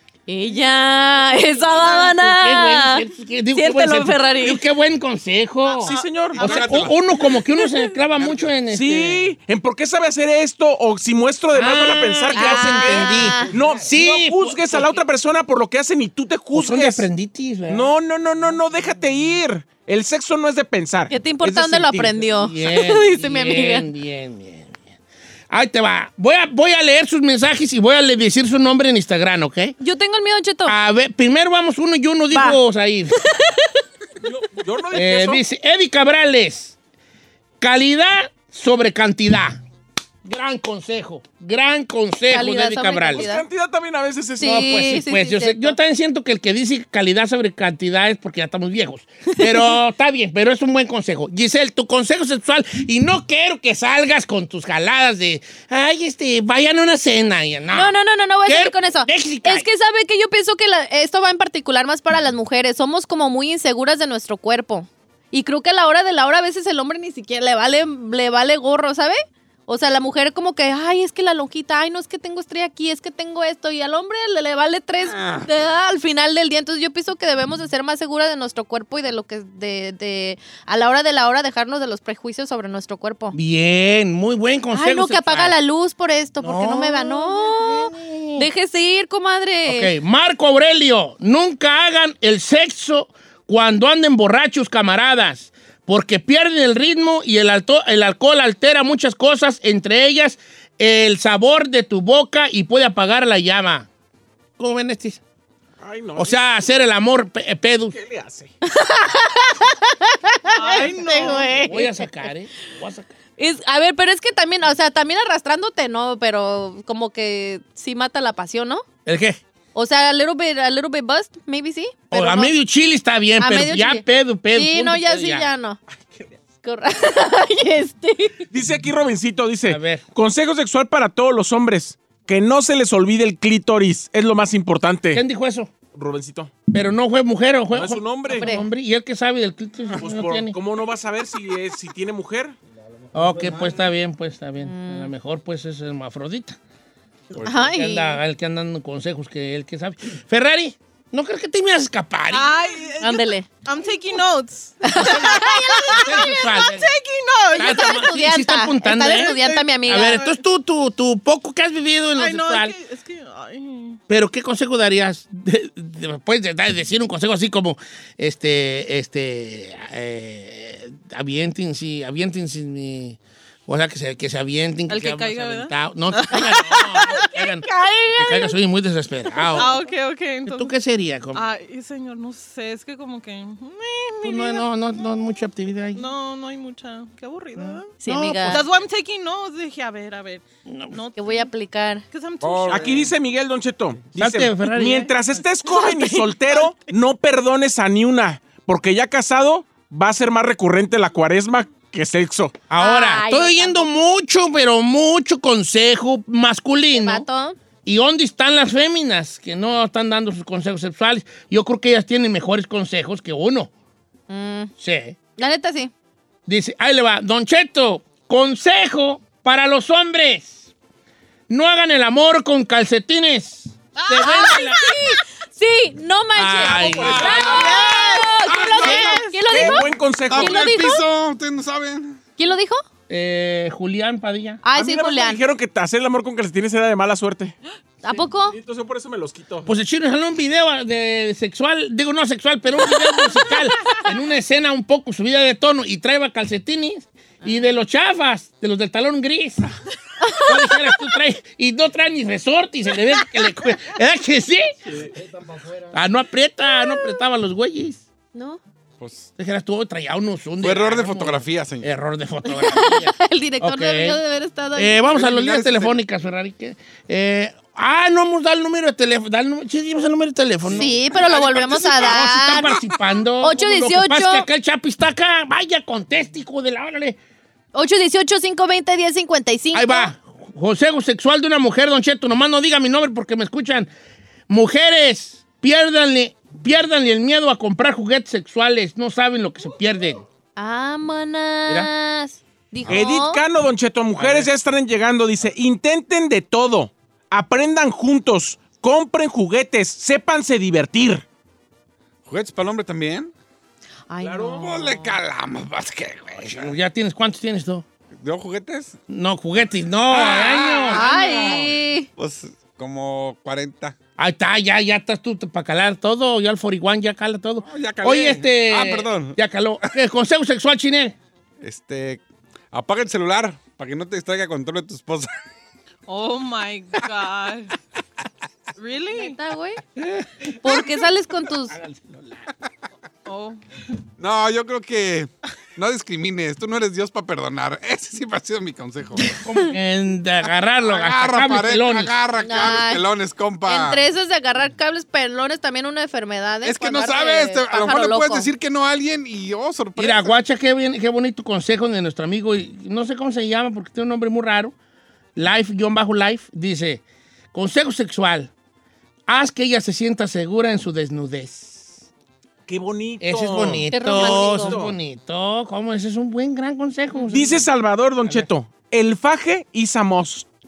Ella, esa Ah, Qué dábana. buen- qué- digo, qué buen Siéntelo, consejo. Ah, Ferrari. Digo, Qué buen consejo. Ah, Sí, señor. O sea, u- uno como que uno se clava mucho en este- Sí, en por qué sabe hacer esto o si muestro de más van a pensar que ya hacen. se entendí. No, Ah, Sí, no juzgues a la otra persona por lo que hacen y tú te Pues son de juzgues. aprenditis, ¿verdad? No, no, no, no, no, déjate ir. El sexo no es de pensar. ¿Qué te es de importa dónde lo sentir. aprendió? Bien, Dice mi bien, amiga. Bien, bien, bien. Ahí te va. Voy a, voy a leer sus mensajes y voy a le- decir su nombre en Instagram, ¿ok? Yo tengo el mío, Cheto. A ver, primero vamos uno y uno, digo Zahir. Yo no dije Eh, eso. dice Eddie Cabrales, calidad sobre cantidad. Gran consejo, gran consejo Calidad de Eddie sobre Cabrales. cantidad. Cantidad también a veces es Sí. No, pues sí, sí, pues sí, yo, sé- cierto. yo también siento que el que dice calidad sobre cantidad es porque ya estamos viejos. Pero está bien, pero es un buen consejo. Giselle, tu consejo sexual, y no quiero que salgas con tus jaladas de, ay, este, vayan a una cena. y No, No, no, no, no, no voy Ah. ¿Qué? a seguir con eso. Déjese caer. Es que sabe que yo pienso que la- esto va en particular más para las mujeres. Somos como muy inseguras de nuestro cuerpo. Y creo que a la hora de la hora a veces el hombre ni siquiera le vale, le vale gorro, ¿sabe? O sea, la mujer como que, ay, es que la lonjita, ay, no, es que tengo estrella aquí, es que tengo esto. Y al hombre le, le vale tres de- al final del día. Entonces yo pienso que debemos de ser más seguras de nuestro cuerpo y de lo que, de, de, a la hora de la hora dejarnos de los prejuicios sobre nuestro cuerpo. Bien, muy buen consejo. Ay, no, que apaga la luz por esto, porque no, No, me va. No, déjese ir, comadre. Ok, Marco Aurelio, nunca hagan el sexo cuando anden borrachos, camaradas, porque pierden el ritmo y el, alto- el alcohol altera muchas cosas, entre ellas el sabor de tu boca y puede apagar la llama. ¿Cómo ven este? Ay, no. O sea, hacer el amor pe- eh, pedo. ¿qué le hace? Este güey. Voy a sacar, ¿eh? Voy a sacar. Es- a ver, pero es que también, o sea, también arrastrándote, no, pero como que sí mata la pasión, ¿no? ¿El qué? O sea, a little bit, a little bit bust, maybe sí. O pero a no. medio chile está bien, A pero medio ya chile. pedo, pedo. Sí, no, punto, ya pedo, sí, ya no. Corra- Ay, este. Dice aquí Robincito, dice, A ver. consejo sexual para todos los hombres, que no se les olvide el clítoris, es lo más importante. ¿Quién dijo eso? Robincito, Pero no fue mujer o fue no es un hombre. Hombre. hombre. ¿Y él que sabe del clítoris? Pues No por- tiene. ¿Cómo no vas a ver si, es- si tiene mujer? Ok, pues está bien, pues está bien. A lo mejor pues es hermafrodita. El que Ay. anda, el que anda dando consejos que él que sabe. Ferrari, No creo que te me vas a escapar. hija. Ay, eh, Ándele. I'm taking notes. Sé sexual, I'm ven. taking notes. Está- sí, Está de sí está estudianta. apuntando, está de ¿eh? estudianta, mi amiga. A ver, entonces tú, tú, tú, poco que has vivido en lo Ay, no, sexual, es que, es que, ay. pero ¿qué consejo darías? De- de- puedes de- dar- decir un consejo así como, este, este, eh, aviéntense, aviéntense mi... O sea, que se, que se avienten. Al que sean más caiga, ¿verdad? aventados. No, que caigan, no, no, que caigan. Que caigan, soy muy desesperado. Ah, ok, ok. ¿Tú Entonces, Ah, qué sería? Como- ay, señor, no sé, es que como que. mm, mi Pues no, vida. no, no, no, mucha actividad ahí. No, no hay mucha. Qué aburrida. ¿verdad? Sí, No, pues, amiga. That's why I'm taking notes. Dije, a ver, a ver. No. No, ¿Qué voy a aplicar? because I'm too Oh, shy. Aquí dice Miguel Don Cheto. dice, Salte, eh. Ferrari, ¿eh? mientras estés joven y soltero, no perdones a ni una, porque ya casado va a ser más recurrente la cuaresma que sexo. Ahora, Ay, estoy yo oyendo mucho, pero mucho consejo masculino. Vato. ¿Y dónde están las féminas que no están dando sus consejos sexuales? Yo creo que ellas tienen mejores consejos que uno. Mm, Sí. La neta, sí. Dice, ahí le va, Don Cheto, consejo para los hombres. No hagan el amor con calcetines. Se vende la- Sí, no manches. Ay, ¡Bravo! ay, ¿Quién lo dijo? ¿Quién lo Qué dijo? buen consejo. Ah, ¿Quién lo el dijo? piso, ustedes no saben. ¿Quién lo dijo? Eh, Julián Padilla. A Ay, mí sí, una vez me Ah, Julián. Dijeron que hacer el amor con calcetines era de mala suerte. ¿A poco? Y Entonces por eso me los quito. Pues el chino salió un video de sexual, digo no sexual, pero un video musical en una escena un poco subida de tono y traeba calcetines y de los chafas, de los del talón gris. ¿Cuál dijeras tú traes? Y no trae ni resorte y se le ve que le... cu- ¿Era que sí? Ah, no aprieta, no apretaba los güeyes. No. Pues, Dijeras tú, "Oh, traía unos... Un fue error de ramo". fotografía, señor. Error de fotografía. El director Ok. debió de haber estado ahí. Eh, vamos a las Criminales líneas que se- telefónicas, Ferrari. ¿qué? Eh, ah, no hemos dado el número de teléfono. da el número- Sí, dimos el número de teléfono. Sí, pero lo volvemos a Vamos, están dar. participando. 818. Lo que pasa es que acá el Chapi está acá. Vaya, conteste, hijo de la órale. 818-520-1055. Ahí va. Consejo sexual de una mujer, Don Cheto. Nomás no diga mi nombre porque me escuchan. Mujeres, piérdanle, piérdanle el miedo a comprar juguetes sexuales. No saben lo que se pierden. Vámonos. Ah. Dijo. Edith Cano, Don Cheto, mujeres ya están llegando. Dice, intenten de todo. Aprendan juntos. Compren juguetes. Sépanse divertir. ¿Juguetes para el hombre también? Ay, ¿Cómo no. le calamos? Más que, güey. ¿Ya tienes cuántos tienes tú? ¿Yo juguetes? No, juguetes, no, años. Ay. Pues, como 40. Ahí está, ya, ya estás tú para calar todo. Ya el 41 ya cala todo. No, Oh, ya calé. Oye, este. Ah, perdón. Ya caló. Eh, consejo sexual, Chinel. Este, apaga el celular para que no te distraiga con todo de tu esposa. Oh my God. Really? Neta, güey. ¿Por qué sales con tus.? Oh. No, yo creo que no discrimines. Tú no eres Dios para perdonar. Ese siempre ha sido mi consejo. En, de agarrarlo, Agarra agarrarlo, pared, pelones. agarra cables Ay. pelones, compa. Entre esas de agarrar cables pelones, también una enfermedad. ¿eh? Es que no Cuando sabes. arde te- a lo pájaro mejor le puedes loco. decir que no a alguien y oh, sorpresa. Mira, guacha, qué, bien, qué bonito consejo de nuestro amigo, y no sé cómo se llama porque tiene un nombre muy raro, Life-Life, dice, consejo sexual, haz que ella se sienta segura en su desnudez. Qué bonito. Ese es bonito, Qué romántico. eso es bonito, ¿cómo? Ese es un buen, gran consejo. Dice Salvador, Don Cheto, el faje y Samos.